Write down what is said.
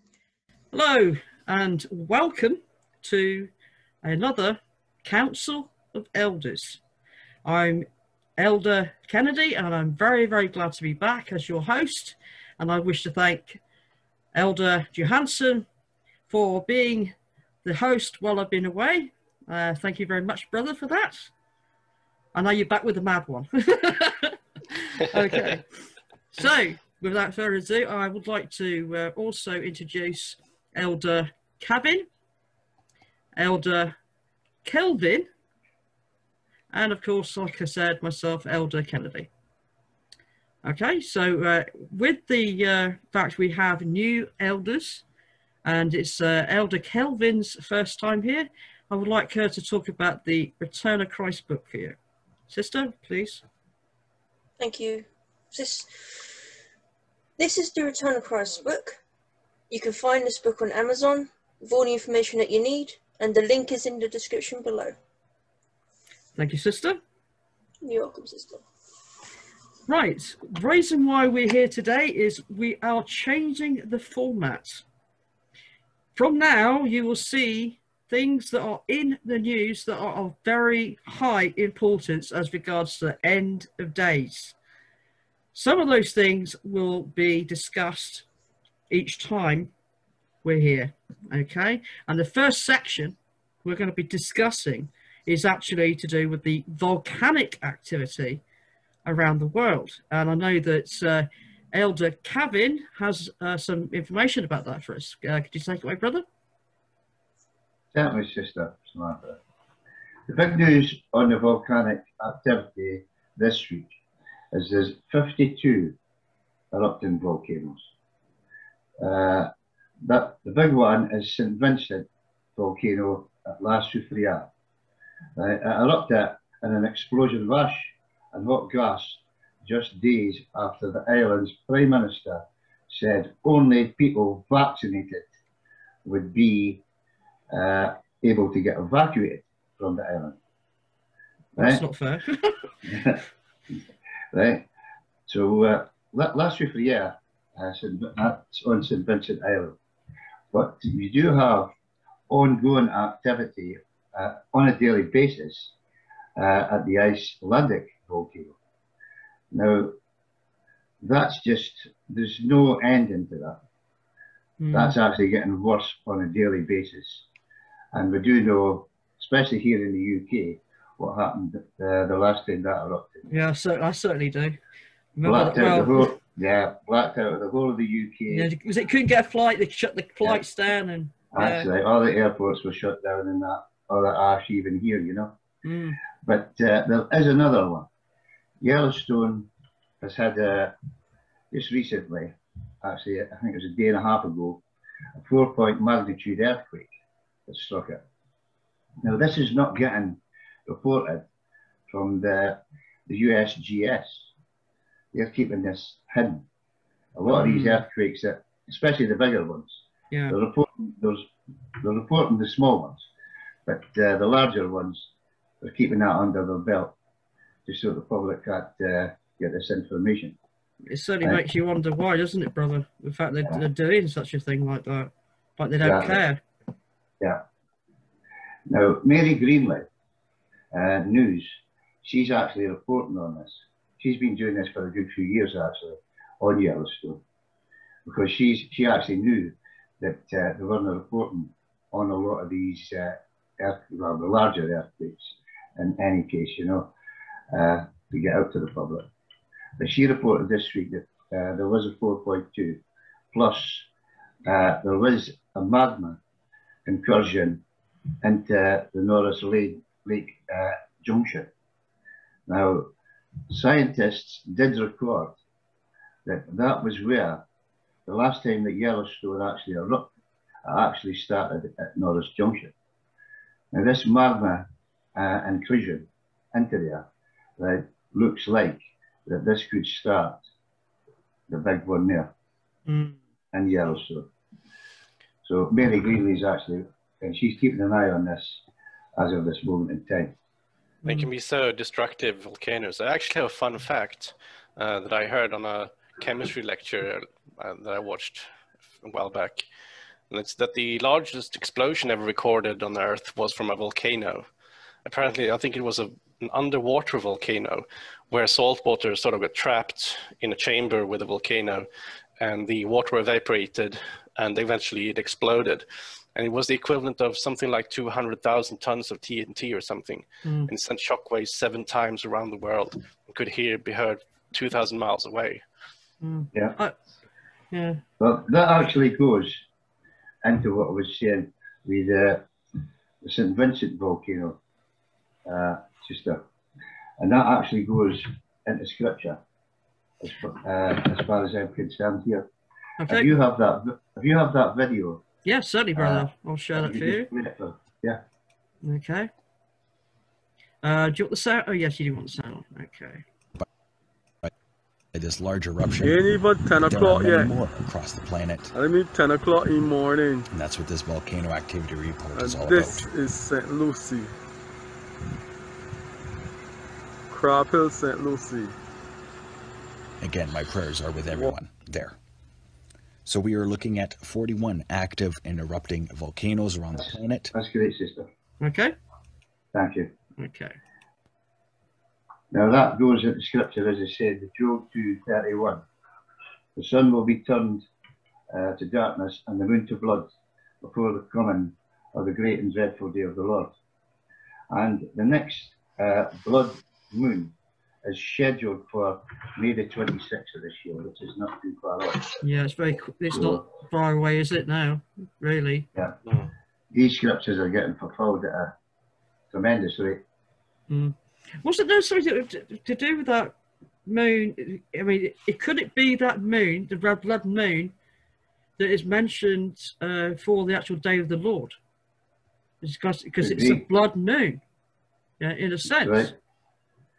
And welcome to another Council of Elders. I'm Elder Kennedy and I'm very, very glad to be back as your host. And I wish to thank Elder Johansson for being the host while I've been away. Uh, thank you very much, brother, for that. I know you're back with the mad one. okay. So, without further ado, I would like to uh, also introduce Elder Cabin, Elder Kelvin, and of course, like I said, myself, Elder Kennedy. Okay, so uh, with the uh, fact we have new elders, and it's uh, Elder Kelvin's first time here, I would like her to talk about the Return of Christ book for you. Sister, please. Thank you. This, this is the Return of Christ book. You can find this book on Amazon with all the information that you need, and the link is in the description below. Thank you, sister. You're welcome, sister. Right, the reason why we're here today is we are changing the format. From now, you will see things that are in the news that are of very high importance as regards to the end of days. Some of those things will be discussed each time we're here, okay? And the first section we're going to be discussing is actually to do with the volcanic activity around the world. And I know that uh, Elder Kevin has uh, some information about that for us. Uh, could you take it away, brother? Certainly, Sister Samantha. The big news on the volcanic activity this week is there's 52 erupting volcanoes. Uh, that, the big one is St. Vincent volcano at La Soufrière. Uh, it erupted in an explosion of ash and hot gas just days after the island's Prime Minister said only people vaccinated would be uh, able to get evacuated from the island. Right? That's not fair. right. So uh, last for year, uh, that's on St Vincent Island. But we do have ongoing activity uh, on a daily basis uh, at the Icelandic volcano. Now, that's just, there's no ending to that. Mm. That's actually getting worse on a daily basis. And we do know, especially here in the UK, what happened uh, the last time that erupted. Yeah, so I certainly do. Blacked well, the whole, yeah, blacked out the whole of the UK. Yeah, because it couldn't get a flight, they shut the flights yeah. down and. That's right. All the airports were shut down and that, all that ash even here, you know. Mm. But uh, there is another one. Yellowstone has had a, just recently, actually, I think it was a day and a half ago, a four point magnitude earthquake that struck it. Now, this is not getting reported from the, the USGS. They're keeping this hidden. A lot mm. of these hmm. earthquakes, that, especially the bigger ones, yeah. they're, reporting, those, they're reporting the small ones, but uh, the larger ones, they're keeping that under their belt just so the public can't uh, get this information. It certainly uh, makes you wonder why, doesn't it, brother? The fact that yeah. they're doing such a thing like that, but they don't yeah. care. Yeah. Now, Mary Greeley, uh, News, she's actually reporting on this. She's been doing this for a good few years, actually, on Yellowstone, because she's she actually knew that uh, they weren't reporting on a lot of these uh, earth, well, the larger earthquakes in any case, you know, uh, to get out to the public. But she reported this week that uh, there was a 4.2 plus uh, there was a magma incursion into the Norris Lake, Lake uh, Junction. Now, scientists did record that that was where the last time that Yellowstone actually erupted, actually started at Norris Junction. Now, this magma uh, inclusion into there right, looks like that this could start the big one there mm. in Yellowstone. So Mary Greeley is actually, and she's keeping an eye on this as of this moment in time. They can be so destructive volcanoes. I actually have a fun fact uh, that I heard on a chemistry lecture uh, that I watched a while back. And it's that the largest explosion ever recorded on Earth was from a volcano. Apparently, I think it was a, an underwater volcano where salt water sort of got trapped in a chamber with a volcano and the water evaporated and eventually it exploded. And it was the equivalent of something like 200,000 tons of TNT or something. Mm. And sent shockwaves seven times around the world and could hear, be heard 2,000 miles away. Mm. Yeah. Uh, yeah. Well, that actually goes into what I was saying with uh, the St. Vincent volcano, uh, sister. And that actually goes into scripture as, far- uh, as far as I'm concerned here. Okay. If you have that, vi- if you have that video, yeah, certainly, brother. I'll share that you for you. just play it for- yeah, Okay. Uh, do you want the sound? Oh, yes, you do want the sound. Okay. this large eruption. Ain't even 10 o'clock many yet. more across the planet, I mean 10 o'clock in the morning. and that's what this volcano activity report And is all this about. This is St. Lucia. Crab Hill, St. Lucia. Again, my prayers are with everyone there. So we are looking at 41 active and erupting volcanoes around the planet. that's great, sister. Okay. Thank you. Okay. Now that goes into scripture, as I said, Joel 2.31. The sun will be turned uh, to darkness and the moon to blood before the coming of the great and dreadful day of the Lord. And the next uh, blood moon is scheduled for May the 26th of this year, which is not too far off. Yeah, it's very. qu- It's So not far away, is it? Now, really. Mm. these scriptures are getting fulfilled at a tremendous rate. Was it no something to, to do with that moon? I mean, it, could it be that moon, the red blood moon, that is mentioned uh, for the actual day of the Lord? Because because Could it's a blood moon, yeah, in a sense. Right.